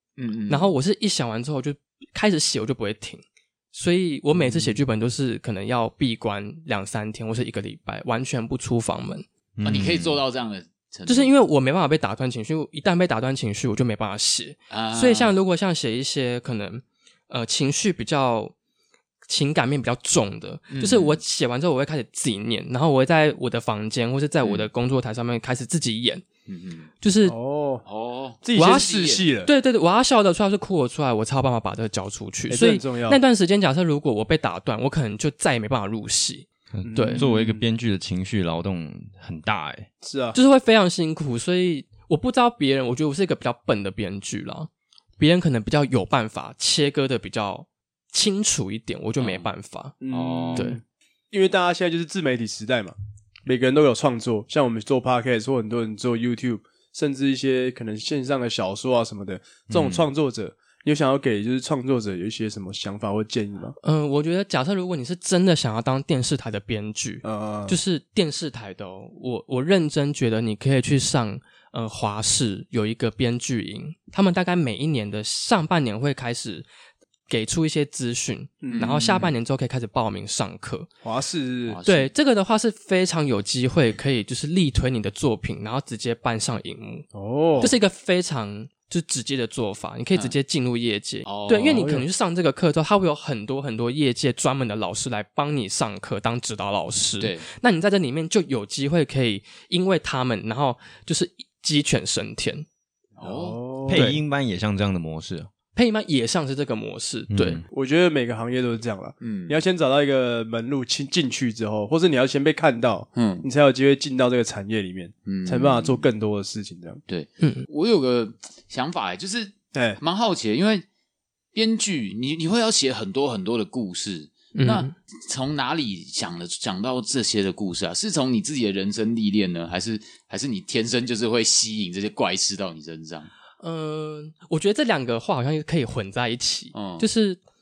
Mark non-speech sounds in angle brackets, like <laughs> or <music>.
嗯嗯。然后我是一想完之后就开始写，我就不会停。所以我每次嗯写剧本都是可能要闭关两三天或是一个礼拜，完全不出房门，啊，你可以做到，到这样的嗯程度，就是因为我没办法被打断情绪，一旦被打断情绪，我就没办法写。啊，所以像如果像写一些可能呃情绪比较情感面比较重的，嗯就是我写完之后我会开始自己念，然后我会在我的房嗯间或是在我的工作台上面开始自己演，嗯嗯就是。哦，哦，自己我要先试戏了，对对对，我要笑得出来，是哭得出来，我才有办法把这个交出去。欸所这以很重要那段时间，假设如果我被打断，我可能就再也没办法入戏，嗯对作为一个编剧的情绪劳动很大哎，是啊，就是会非常辛苦。所以我不知道别人，我觉得我是一个比较笨的编剧啦，别人可能比较有办法切割的比较清楚一点，我就没嗯办法。哦对，因为大家现在就是自媒体时代嘛，每个人都有创作，像我们做 podcast 或很多人做 YouTube，甚至一些可能线上的小说啊什么的，这种创作者，你有想要给就是创作者有一些什么想法或建议吗？嗯，我觉得假设如果你是真的想要当电视台的编剧，呃，就是电视台的、哦，我我认真觉得你可以去上呃华视有一个编剧营，他们大概每一年的上半年会开始给出一些资讯，嗯然后下半年之后可以开始报名上课。华视华视对这个的话是非常有机会可以就是力推你的作品，然后直接搬上荧幕。哦嗯这，是一个非常就是直接的做法，你可以直接进入业界。哦对，因为你可能去上这个课之后，他会有很多很多业界专门的老师来帮你上课，当指导老师。，对，那你在这里面就有机会可以因为他们，然后就是鸡犬升天。哦，配音班也像这样的模式啊，配音班也像是这个模式，嗯对，我觉得每个行业都是这样啦。嗯你要先找到一个门路进进去之后，或是你要先被看到，嗯你才有机会进到这个产业里面，嗯才有办法做更多的事情。这样，我有个想法欸，就是哎，蛮好奇的，因为编剧你你会要写很多很多的故事，嗯那从哪里想的想到这些的故事啊？是从你自己的人生历练呢，还是还是你天生就是会吸引这些怪事到你身上？嗯、我觉得这两个话好像可以混在一起，哦嗯 <laughs> <laughs> 就是